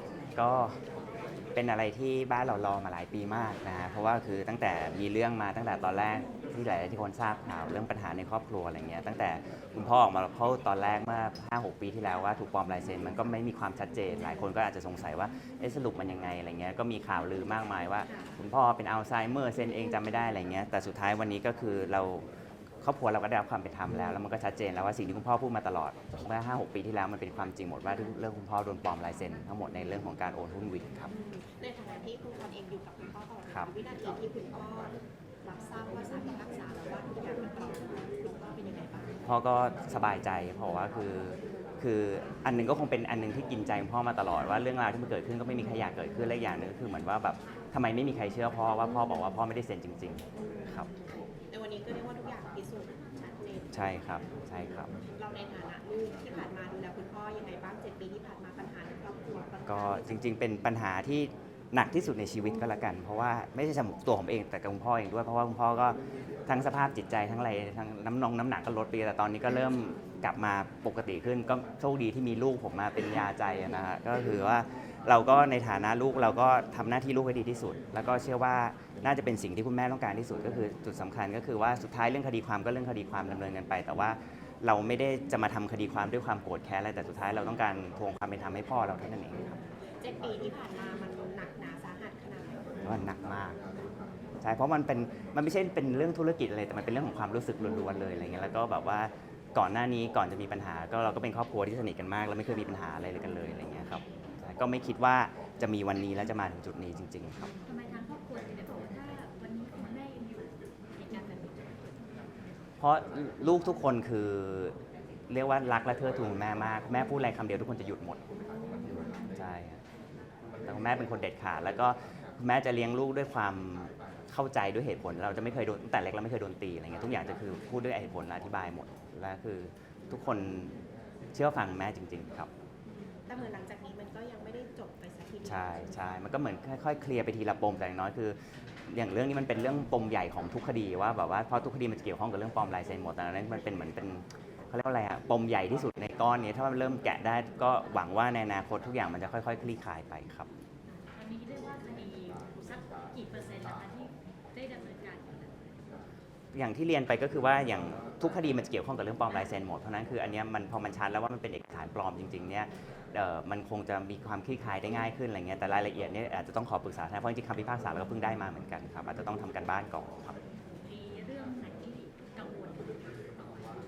ก็เป็นอะไรที่บ้านเรารอมาหลายปีมากนะฮะเพราะว่าคือตั้งแต่มีเรื่องมาตั้งแต่ตอนแรกที่หลายๆที่คนทราบข่าวเรื่องปัญหาในครอบครัวอะไรเงี้ยตั้งแต่คุณพ่อออกมาเขาตอนแรกเมื่อ5-6 ปีที่แล้วว่าถูกปลอมลายเซ็นมันก็ไม่มีความชัดเจน หลายคนก็อาจจะสงสัยว่าเอะสรุปมันยังไงอะไรเงี้ยก็มีข่าวลือมากมายว่า คุณพ่อเป็นอัลไซเมอร์เซ็นเองจำไม่ได้อะไรเงี้ยแต่สุดท้ายวันนี้ก็คือเรา รอบครัวเราก็ได้รับความเป็นธรรมแล้วแล้วมันก็ชัดเจนแล้วว่าสิ่งที่คุณพ่อพูดมาตลอดเมื่อ5-6 ปีที่แล้วมันเป็นความจริงหมดว่าที่เรื่องคุณพ่อโดนปลอมลายเซ็นทั้งหมดในเรื่องของการโอนหุ้นวินครับในฐานะที่คุณพรเองอยู่กับคุณพ่อตลอดครับวินาทีที่คุณพ่อ รับทราบว่าสารพิพากษาแล้วว่าทุกอย่างมันปลอมคุณพ่อเป็นยังไงบ้างพ่อก็สบายใจเพราะว่าคือคืออันหนึงก็คงเป็นอันหนึงที่กินใจคุณพ่อมาตลอดว่าเรื่องราวที่มันเกิดขึ้นก็ไม่มีใครอยากเกิดขึ้นและอีกอย่างหนึงก็คือเหมือนว่าแบบทำไมไม่มีใครเชื่อพ่อว่าพ่อบอกว่าพ่อไม่ได้เซ็นจริง ๆ ครับ ในวันนี้ก็เรียกว่าทุกอย่างพิสูจน์ชัดเจน ใช่ครับใช่ครับ เราในฐานะลูกที่ผ่านมาดูแลคุณพ่อยังไงบ้างเจ็ดปีที่ผ่านมาปัญหาในครอบครัวค่อนข้างก็จริงๆ เป็นปัญหาที่ หนักที่สุดในชีวิตก็แล้วกัน เพราะว่าไม่ใช่เฉพาะตัวผมเองแต่กับคุณพ่อเองด้วยเพราะว่าคุณพ่อก็ทั้งสภาพจิตใจทั้งอะไรทั้งน้ำนองน้ำหนักก็ลดไปแต่ตอนนี้ก็เริ่มกลับมาปกติขึ้น ก็โชคดีที่มีลูกผมมาเป็นยาใจอะนะฮะก็คือว่าเราก็ในฐานะลูกเราก็ทำหน้าที่ลูกให้ดีที่สุด แล้วก็เชื่อว่าน่าจะเป็นสิ่งที่คุณแม่ต้องการที่สุดก็คือจุดสำคัญก็คือว่าสุดท้ายเรื่องคดีความก็เรื่องคดีความดำเนินกันไป แต่ว่าเราไม่ได้จะมาทำคดีความด้วยความโกรธแค้นอะไรแต่สุดท้ายเราต้องการทวงความเป็นธรรมให้พ่อเราเท่านั้นเองครับ เจ็ดปีที่ผ่านมามัน ว่าหนักมากใช่เพราะมันเป็นมันไม่ใช่เป็นเรื่องธุรกิจอะไรแต่มันเป็นเรื่องของความรู้สึกล้วนๆเลยอะไรเงี้ยแล้วก็แบบว่าก่อนหน้านี้ก่อนจะมีปัญหา ก็เราก็เป็นครอบครัวที่สนิทกันมาก แล้วไม่เคยมีปัญหาอะไรเลยกันเลยอะไรเงี้ยครับใช่ก็ไม่คิดว่าจะมีวันนี้แล้วจะมาถึงจุดนี้จริง ๆ ครับ ทำไมทางครอบครัวถึงได้บอกว่าถ้าวันนี้คุณแม่ยังอยู่เหตุการณ์แบบนี้จะไม่เกิดขึ้นเพราะลูกทุกคนคือเรียกว่ารักและเทิดทูนแม่มากแม่พูดอะไรคำเดียวทุกคนจะหยุดหมดใช่ครับแต่คุณแม่เป็นคนเด็ดขาดแล้วก็คุณ แม่จะเลี้ยงลูกด้วยความเข้าใจด้วยเหตุผล เราจะไม่เคยโดนตั้งแต่เล็กเราไม่เคยโดนตีอะไรเงี้ยทุกอย่างจะคือพูดด้วยเหตุผลและอธิบายหมดและคือทุกคนเชื่อฟังแม่จริง ๆ ครับ แต่เหมือนหลังจากนี้มันก็ยังไม่ได้จบไปสักทีเดียวใช่ใช่มันก็เหมือนค่อยๆเคลียร์ไปทีละปมแต่อย่างน้อยคือ อย่างเรื่องนี้มันเป็นเรื่องปมใหญ่ของทุกคดีว่าแบบว่าเพราะทุกคดีมันจะเกี่ยวข้องกับเรื่องปลอมลายเซ็นหมดแต่อันนั้นมันเป็นเหมือนเป็นเขาเรียกว่าอะไรอะปมใหญ่ที่สุดในก้อนนี้ ถ้ามันเริ่มแกะได้ก็หวังว่าในอนาคตทุกอย่างมันจะค่อยๆ คลี่คลายไปครับตอนนี้เรียกว่าคดี สักกี่เปอร์เซ็นต์นะคะที่ได้ดำเนินการอยู่แล้วอย่างที่เรียนไปก็คือว่าอย่างทุกคดีมันจะเกี่ยวข้องกับเรื่องปลอมลายเซ็นหมดเพราะนั้นคืออันเนี้ยมันพอมันชัดแล้วว่ามันเป็นเอกสารปลอมจริงๆเนี่ยเอ่อมันคงจะมีความคลี่คลายได้ง่ายขึ้นอะไรเงี้ยแต่รายละเอียดเนี่ยอาจจะต้องขอปรึกษาทนายเพราะจริงๆคำพิพากษาเราก็เพิ่งได้มาเหมือนกันครับอาจจะต้องทำกันบ้านก่อนครับ มีเรื่องไหนที่กังวลต่อ